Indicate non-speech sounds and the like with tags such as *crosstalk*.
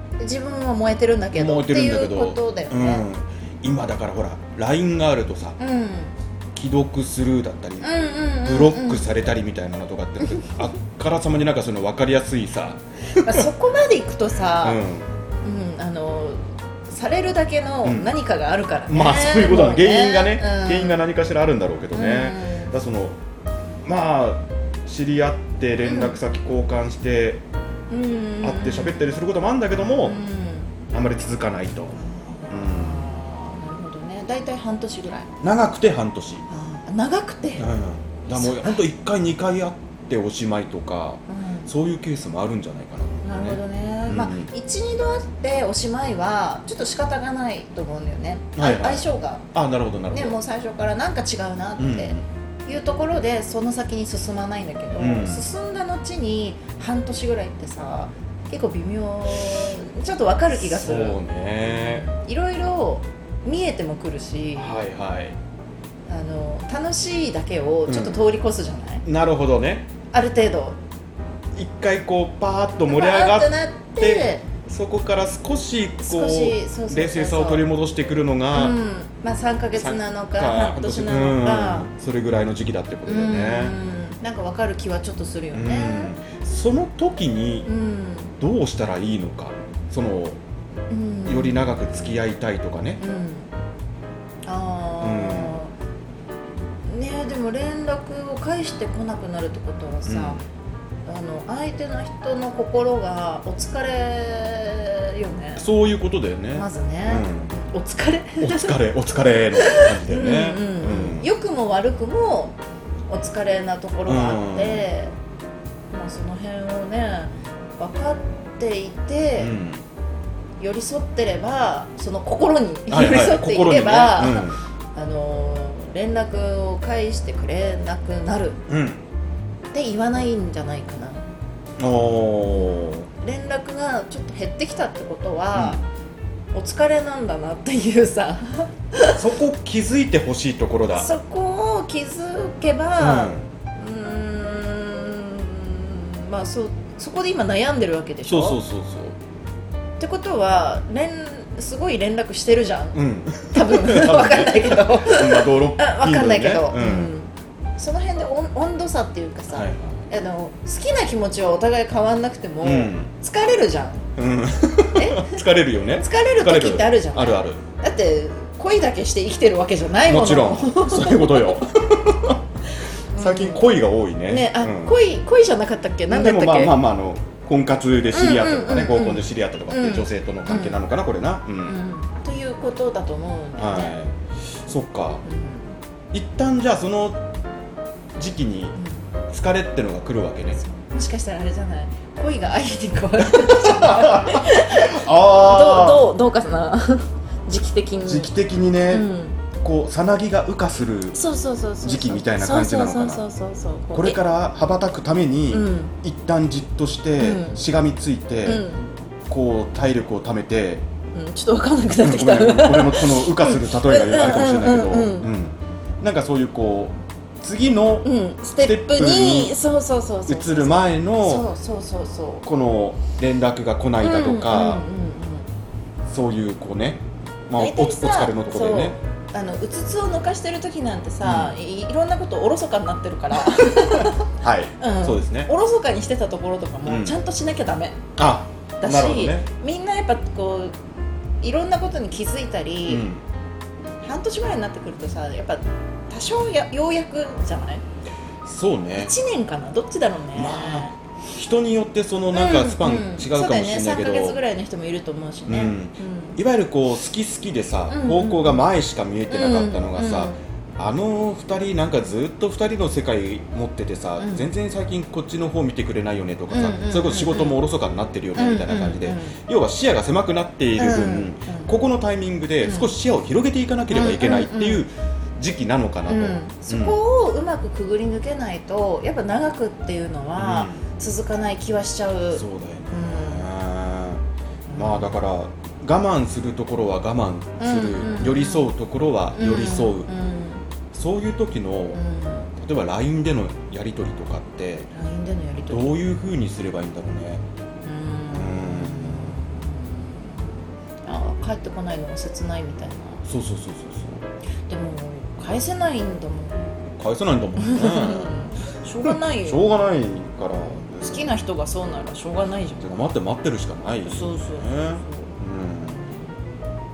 で自分は燃えてるんだけど燃えてるんだけっどていうことだようね、ん、今だからほら LINE があるとさうん、うん既読スルーだったりうんうんうんブロックされたりみたいなのとかってあっからさまになんかその分かりやすいさ、まあそこまでいくとうさ、ん、うんあのされるだけの何かがあるからね、まあそういうことなもの原因がね、うん原因が何かしらあるんだろうけどね、だからそのまあ知り合って連絡先交換してうんうん会って喋ったりすることもあるんだけども、うんあまり続かないと、うなるほどね大体半年ぐらいん、長くて半年、うん、長くて、だからもう本当1回2回会っておしまいとかうそういうケースもあるんじゃないかん、な。なるほどね、うんまあ12度あっておしまいはちょっと仕方がないと思うんだよね、はいはい相性があ、なるほどなるほねど。もう最初からなんか違うなっうんていうところでその先に進まないんだけど、うん進んだ後に半年ぐらいってさ結構微妙ちょっとわかる気がするそうね。いろいろ見えてもくるしはいはい。あの楽しいだけをちょっと通り越すじゃない、なるほどね。ある程度一回こうパーッと盛り上がって、なってそこから少しこ少しそうそうそうそうう冷静さを取り戻してくるのうが、んまあ、3か月なのかさ半年なのかうんそれぐらいの時期だってことうだよね。んなんか分かる気はちょっとするようんねその時にうん、どうしたらいいのか、そのうんより長く付き合いたいとかね。うんああ、ねえでも連絡を返してこなくなるってことはさ、あの相手の人の心がお疲れよねそういうことだよね。まずね、お疲れうんお疲れお疲れの感じだよね。うんうんううんん、良くも悪くもお疲れなところがあって、まあ、その辺をね分かっていて、うん寄り添ってればその心に *laughs* 寄はいりはい添ってい心けにねば、あのー連絡を返してくれなくなるうんうんって言わないんじゃないかなおー連絡がちょっと減ってきたってことは、お疲れなんだなってい *laughs* うさそこ気づいてほしいところだそこを気づけばうーんまあそうそこで今悩んでるわけでしそょうそうそうってことは連すごい連絡してるじゃん *laughs* そううん多分 *laughs* わかんないけどあまあ道路わかんないけど、うんうんその辺で温温度差っていうかさ、はいあの好きな気持ちはお互い変わんなくても、うん疲れるじゃんうん疲れるよね疲れる疲れ時ってあるじゃんあるあるだって恋だけして生きてるわけじゃないものもちろんそういうこと *laughs* よ *laughs* 最近恋が多いねねあ、うん恋恋じゃなかったっけ何だでったっもけ、まあまあまああの婚活で知り合ったとかねうんうんうんう合んコンで知り合ったとかってうん女性との関係なのかなこれなうんうん、ということだと思うんだよね、はいそっかうん一旦じゃあその時期に疲れってのが来るわけねうんもしかしたらあれじゃない恋が愛に変わるあどうどうどうかな *laughs* 時期的に時期的にね、うん、こうさなぎが羽化するそうそうそうそう時期みたいな感じなのかなそうそうそうそうそううこれから羽ばたくために、うん一旦じっとして、うんしがみついて、うこう体力をためて、んうん、ちょっと分かんなくなってきごめたん俺もこの羽化する例えがあるかもしれないけど、うんうんうんううんなんかそういうこう次のうん、ステップにそうそうそうそう移る前のそうそうそうそうこの連絡が来ないだとか、うんうんうんうんそういうこうね、まあ、お大お体さ疲れのところでねあのうつつを抜かしてる時なんてさ、いいろんなことおろそかになってるからはい、うんそうですねおろそかにしてたところとかもうんちゃんとしなきゃダメあだし、なるほどね、みんなやっぱこういろんなことに気づいたうり、ん、半年ぐらいになってくるとさやっぱ多少やようやくじゃないそうね1年かなどっちだろうね、まあ人によってそのなんかスパンう違んんうかもしれないけど、そうだよね3ヶ月ぐらいの人もいると思うしね、うんいわゆるこう好き好きでさ、うんうん方向が前しか見えてなかったのがさ、うんうんあの2人なんかずっと2人の世界持っててさ、うん全然最近こっちの方見てくれないよねとかさ、うんうんうんうんそれこそ仕事もおろそかになってるよねみたいな感じで、うんうん要は視野が狭くなっている分、うんうんここのタイミングで少し視野を広げていかなければいけないっていう時期なのかなと。うんうんそこをうまくくぐり抜けないとやっぱ長くっていうのは続かない気はしちゃう、そうだよね、うんまあだから我慢するところは我慢する、うんうんうん寄り添うところは寄り添う、うんそういう時の、うん例えば LINE でのやり取りとかって LINE でのやりど取うりういうふうにすればいいんだろうねんあ帰ってこないのが切ないみたいなそうそうそうそうでも返せないんだもんそう返せないんだもんね *laughs* しょうがないしょようがないから好きな人がそうならしょうがないじゃんてか待って待ってるしかないよねそうそう